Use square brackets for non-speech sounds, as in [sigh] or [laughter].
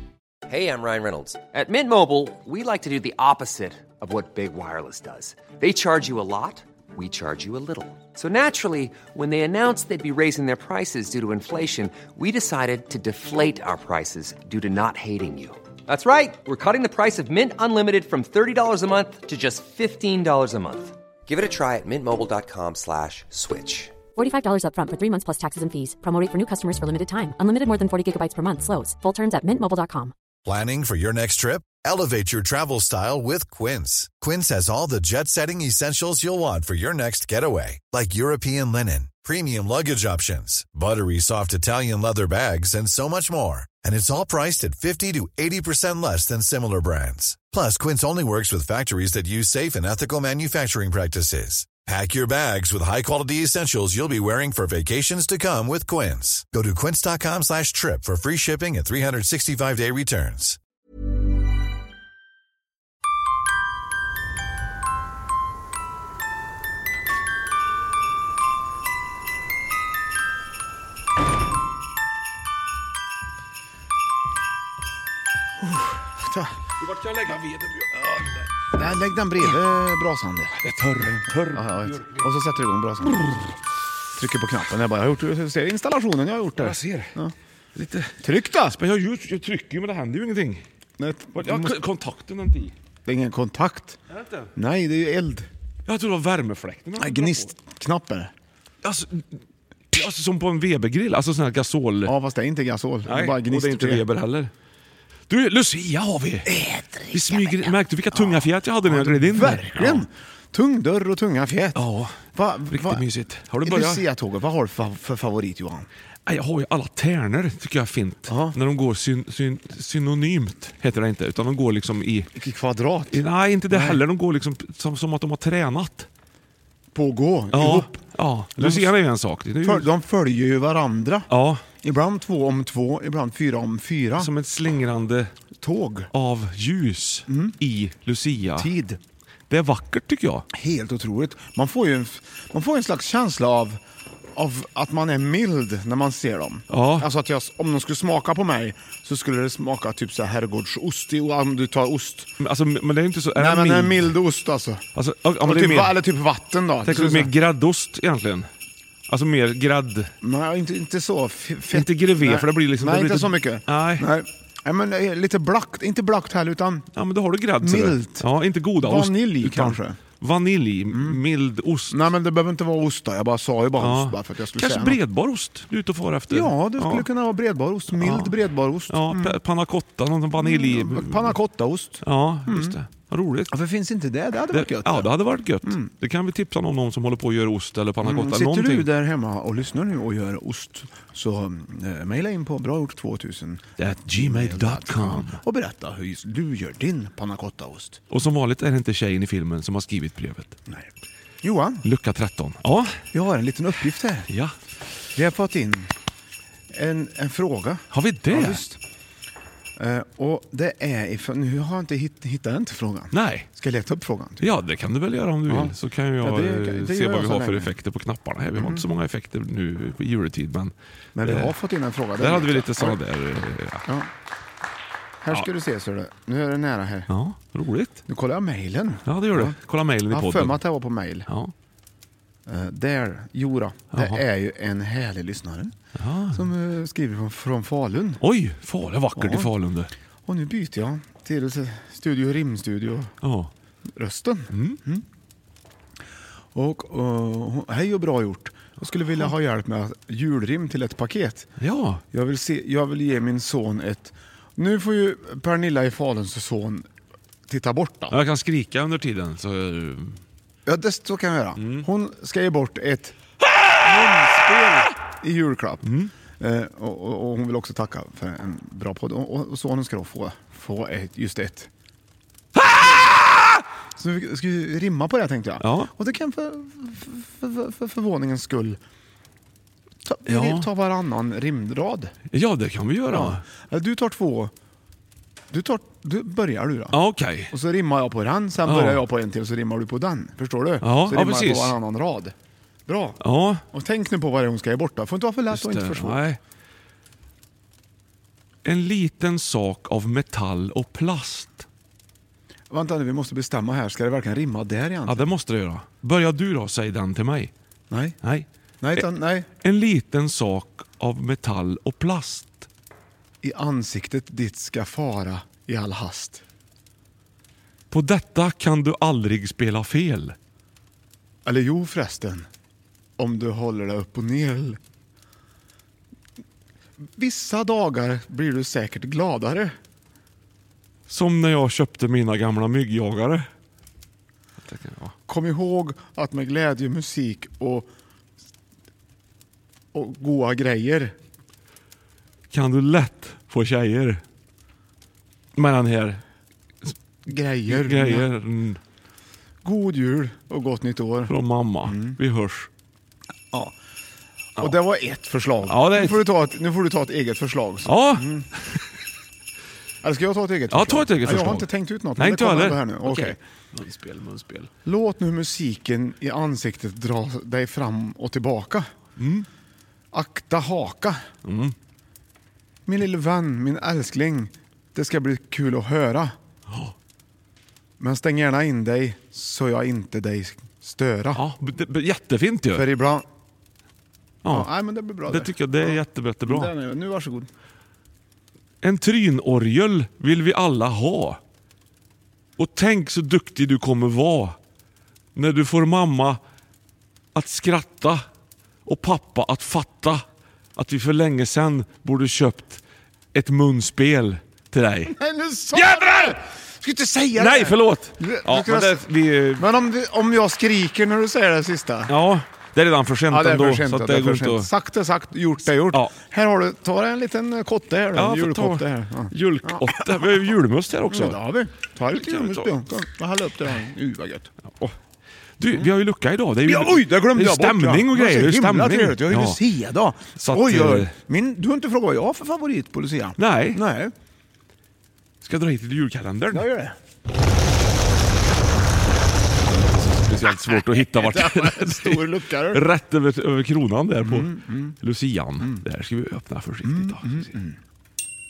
Hey, I'm Ryan Reynolds. At Mint Mobile, we like to do the opposite of what Big Wireless does. They charge you a lot, we charge you a little. So naturally, when they announced they'd be raising their prices due to inflation, we decided to deflate our prices due to not hating you. That's right. We're cutting the price of Mint Unlimited from $30 a month to just $15 a month. Give it a try at mintmobile.com slash switch. $45 upfront for three months plus taxes and fees. Promo rate for new customers for limited time. Unlimited more than 40 gigabytes per month. Slows. Full terms at mintmobile.com. Planning for your next trip? Elevate your travel style with Quince. Quince has all the jet setting essentials you'll want for your next getaway, like European linen, premium luggage options, buttery soft Italian leather bags, and so much more. And it's all priced at 50 to 80% less than similar brands. Plus, Quince only works with factories that use safe and ethical manufacturing practices. Pack your bags with high-quality essentials you'll be wearing for vacations to come with Quince. Go to quince.com slash trip for free shipping and 365-day returns. Ta. Vart kan jag lägga veden? Nej, lägg den bredvid brasan. Det är torr. torr. Ja, jag vet. och så sätter du igång brasan. Trycker på knappen. Jag bara, jag har gjort, jag ser installationen jag har gjort där. Jag ser. Ja. Lite. Tryck då! Men jag, just, jag trycker ju men det händer ju ingenting. Nej, Vart- du Jag, måste- kontakten är inte i. Det är ingen kontakt. Är det inte? Nej, det är ju eld. Jag tror det var värmefläkten. Nej, Gnistknappen. Alltså, alltså, som på en Webergrill. Alltså sån här gasol... Ja, fast det är inte gasol. det är Nej, bara och det är inte gnistor. Weber heller. Du, Lucia har vi! Vi smyger, märkte du vilka tunga fjät jag hade när jag gled in? där? Verkligen! Tung dörr och tunga fjät. Ja, Va, riktigt va- mysigt. Har du börjat? Lucia-tåget, vad har du fa- för favorit Johan? Nej, Jag har ju alla tärnor, tycker jag är fint. Ja. När de går syn, syn, synonymt, heter det inte, utan de går liksom i... I kvadrat. i nej, inte det heller. De går liksom som, som att de har tränat. På att gå Ja, ihop. ja. Lucian är ju en sak. Det är ju, Föl- De följer ju varandra. ja, Ibland två om två, ibland fyra om fyra. som ett slingrande tåg. av ljus Mm. i Lucia. Tid. Det är vackert tycker jag. Helt otroligt. Man får ju en, man får en slags känsla av, av att man är mild när man ser dem. Ja. Alltså att jag, om de skulle smaka på mig så skulle det smaka typ så här herrgårdsost. i- Om du tar ost. Men, Alltså, men det är inte så... Är Nej det men en min- mild ost alltså. Alltså, ja, men Eller det är typ, mer, va- eller typ vatten då. tänker du Så- mer gräddost egentligen? Alltså mer grädd... Nej, inte, inte så. F- fett. Inte grevé, Nej. för det blir liksom- Nej, det blir inte lite- så mycket. Nej. Nej. Nej, men eh, lite blakt. Inte blakt heller, utan... Ja, men då har du grädd. ser du. Milt. Ja, inte goda ost. Vanilj, Du kanske. Vanilj, mild ost. Nej, men det behöver inte vara ost då. Jag bara sa ju bara Ja. ost bara för att jag skulle Kanske säga något. bredbar ost du är ute och far efter? Ja, det skulle kunna vara bredbarost. Mild bredbarost. Ja, pa- panna cotta, någon vanilj... Mm, Panna Mm. cotta-ost. Ja, just det. Vad roligt. Varför finns inte det? Det hade varit Det, gött. Mm. ja, det hade varit gött. Det kan vi tipsa någon om som håller på och gör ost eller panna cotta. Sitter någonting. du där hemma och lyssnar nu och gör ost så eh, mejla in på bragjort2000 At gmail.com. och berätta hur just du gör din panna cotta-ost. Och som vanligt är det inte tjejen i filmen som har skrivit brevet. Nej. Johan, Lucka 13. Ja. jag har en liten uppgift här. Ja. Vi har fått in en, en fråga. Har vi det? Ja, visst. Eh, och det är ifrån... Nu har jag inte hitt, hittat den till frågan. Nej. Ska jag leta upp frågan? Typ? Ja, det kan du väl göra om du vill. Så kan jag Ja, det- eh, det se gör vad jag vi så har för länge. Mm. effekter på knapparna här. Vi har inte så många effekter nu på juletid, men... Men vi eh, har fått in en fråga. Där hade vi vet lite jag. sådana där... eh, ja. Ja. Här ska du se, ser du. Nu är det nära här. Ja, roligt. Nu kollar jag mejlen. Ja, det gör du. Kolla mejlen i Jag har för mig podden. att jag var på mejl. Ja. Eh, där, Jora. Det Jaha. är ju en härlig lyssnare Ah. som eh, skriver från, från Falun. Oj, Falun. Vackert Ja. i Falun du. Och nu byter jag till eh, Studio Rimstudio. Ja. rösten. Mm. Och, eh, hej och bra gjort. Jag skulle vilja ha hjälp med julrim till ett paket. Ja. Jag vill, se, jag vill ge min son ett... Nu får ju Pernilla i Faluns son titta bort då. Jag kan skrika under tiden. Så... eh, Ja, det så Mm. Mm. kan jag göra. Hon ska ge bort ett munspel i julklapp. Eh, och, och, och hon vill också tacka för en bra podd. Och, och, och sonen ska då få, få ett, just ett. Så vi ska ju rimma på det här, tänkte jag. Ja. Och det kan för, för, för, för förvåningens skull ta, Ja. ta varannan rimrad. Ja, det kan vi göra. Ja. Du tar två. Du, tar, du börjar du då. Ja, okej. Och så rimmar jag på den, sen Ja. börjar jag på en till och så rimmar du på den. Förstår du? ja, så rimmar jag precis. på varannan rad. Bra. Ja, Och tänk nu på vad det är hon ska ge bort då. Får inte vara för lätt just och inte för det. svårt. Nej. En liten sak av metall och plast. Vänta nu, vi måste bestämma här. Ska det verkligen rimma där igen? Ja, det måste det göra. Börja du då, säg den till mig. Nej. Nej. Nej, Eh. utan, nej. En liten sak av metall och plast. I ansiktet ditt ska fara i all hast. På detta kan du aldrig spela fel. Eller jo förresten. Om du håller det upp och ner. Vissa dagar blir du säkert gladare. Som när jag köpte mina gamla myggjagare. Jag tänker, ja. Kom ihåg att med glädje, musik och, och goa grejer. Kan du lätt få tjejer? Med den här Mm. Grejer. grejen God jul och gott nytt år. från mamma. Mm. Vi hörs. Och det var ett förslag. Ja, det är nu, ett- får du ta ett, nu får du ta ett eget förslag. Så. Ja, Eller ska jag ta ett eget Ja, förslag? ta ett eget Jag har förslag. inte tänkt ut något. men nej det inte jag kommer heller. ändå Här nu. Okej. Munspel, munspel. Låt nu musiken i ansiktet dra dig fram och tillbaka. Mm. Akta haka. Min lille vän, min älskling. Det ska bli kul att höra. Men stäng gärna in dig så jag inte dig störa. Ja, det- det- jättefint ju. För ibland... Ja, Ja, nej, men det blir bra det tycker jag det är jätte, jättebra. Den är- Nu varsågod. En trynorgel vill vi alla ha. Och tänk så duktig du kommer vara när du får mamma att skratta och pappa att fatta att vi för länge sedan borde köpt ett munspel till dig. Nej, nu sa Jävlar! du det! Ska inte säga Nej, det! förlåt! Du- du Ja, skulle men det, ha- vi, Men om, du, om jag skriker när du säger det sista? ja, det är redan för sent Ja, det är ändå. för sent. så det att det är går för inte sent. att... Sagt är sagt, gjort är gjort. Ja. Här har du, ta en liten eh, kotte här då. Ja, en får ta julkotte här. Ja. Julkotte. Vi har ju julmust här Ja, det också. har vi. Ta lite Kan vi ta? julmust. Häll upp det här. Uh, vad gött. Åh. Du, vi har ju lucka idag. Det är ju Ja, oj, det glömde det är jag bort. ja. stämning och Det var grejer. så Det är ju himla stämning. trevligt. Jag är ju Ja. Lucia-dag. Så att, Oj, eh, oj. Min, du har inte frågat vad jag har för favorit på Lucia. Nej. Nej, Ska jag dra hit till julkalendern? jag gör det. Speciellt svårt att [laughs] hitta vart... Det var en stor lucka. du. Mm, Rätt över, över kronan där på lucian. Där ska vi öppna försiktigt då. Ska vi se. mm.